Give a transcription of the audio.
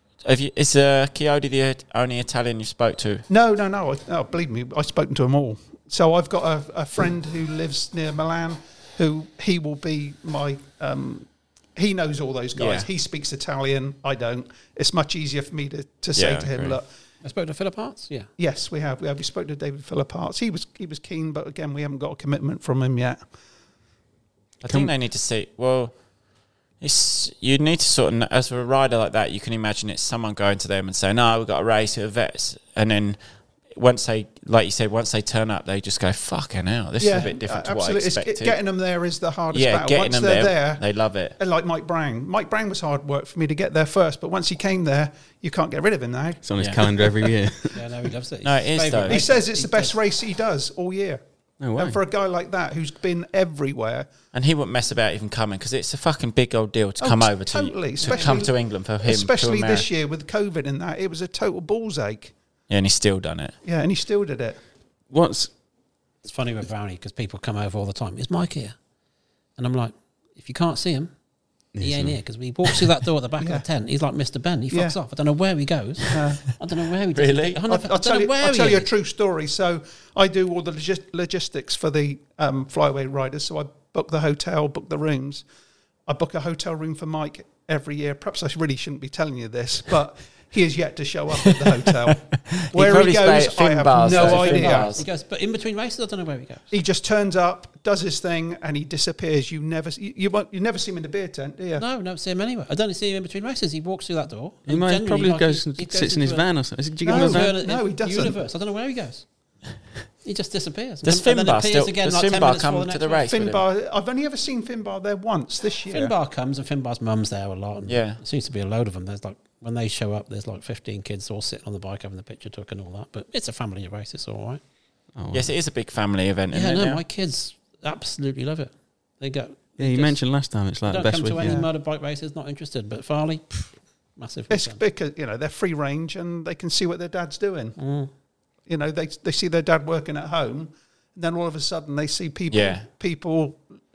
have you, is uh, Chiodi the only Italian you spoke to? No, no, no. I, oh, believe me, I've spoken to them all. So I've got a, a friend who lives near Milan, who he will be my. Um, he knows all those guys. Yeah. He speaks Italian. I don't. It's much easier for me to, to say Yeah, to him, agreed. look, I spoke to Philip Hartz. Yeah. yes, we have. We have. We spoke to David Phillip Hartz. He was he was keen, but again, we haven't got a commitment from him yet. I think they need to see. Well, it's you need to sort of kn- as a rider like that, you can imagine it's someone going to them and saying, "No, we've got a race at vets," and then once they, like you said, once they turn up, they just go fucking hell. This is a bit different uh, to what I absolutely. It's get- expected. getting them there is the hardest yeah, battle. getting Once them they're there, there, they love it. uh, like Mike Brown. Mike Brown was hard work for me to get there first, but once he came there, you can't get rid of him now. It's on his Yeah. calendar every year. Yeah, no, he loves it. No, It's it his is, favourite though. He Right. race. says it's the best does. race he does all year. No way. And for a guy like that who's been everywhere, And he wouldn't mess about even coming because it's a fucking big old deal to Oh, come t- over to, totally, to especially- come to England for him. especially to this America. year with COVID and that, it was a total balls ache. Yeah, and he's still done it. Yeah, and he still did it. What's It's funny with Brownie because people come over all the time. Is Mike here? And I'm like, if you can't see him, he ain't here because he walks through that door at the back Yeah. of the tent. He's like Mr. Ben. He fucks Yeah. Uh. off. I don't know where he goes. I don't know where he does. Really? I don't, know- I'll, I I'll don't tell know you. where I'll he tell you a is. true story. So I do all the logis- logistics for the um, flyaway riders. So I book the hotel, book the rooms. I book a hotel room for Mike every year. Perhaps I really shouldn't be telling you this, but he is yet to show up at the hotel. Where probably he stay goes, at I have Finbar's, no though, idea. Finbar's. He goes, but in between races, I don't know where he goes. He just turns up, does his thing, and he disappears. You never, you, you won't, you never see him in the beer tent, do you? No, don't see him anywhere. I don't see him in between races. He walks through that door. he and might generally, probably like, goes he- and he goes sits in his into a- van or something. Did you give No, him a van? alternative No, he doesn't. Universe. I don't know where he goes. He just disappears. Does And then Finbar appears still- again, does like 10 Finbar minutes come before to next the race? race? Finbar, I've only ever seen Finbar there once this year. Finbar comes and Finbar's mum's there a lot. and Yeah. There seems to be a load of them. There's like, when they show up, there's like 15 kids all sitting on the bike having the picture took and all that. But it's a family race. It's all right. Yes, it is a big family event. yeah, isn't no, it, now? my kids absolutely love it. They go. Yeah, you just- mentioned last time it's like the Don't best come week. to any Yeah. motorbike races, not interested. But Farley, pff, massive. It's fan. because you know they're free range and they can see what their dad's doing. Mm. You know they they see their dad working at home, and then all of a sudden they see people Yeah. people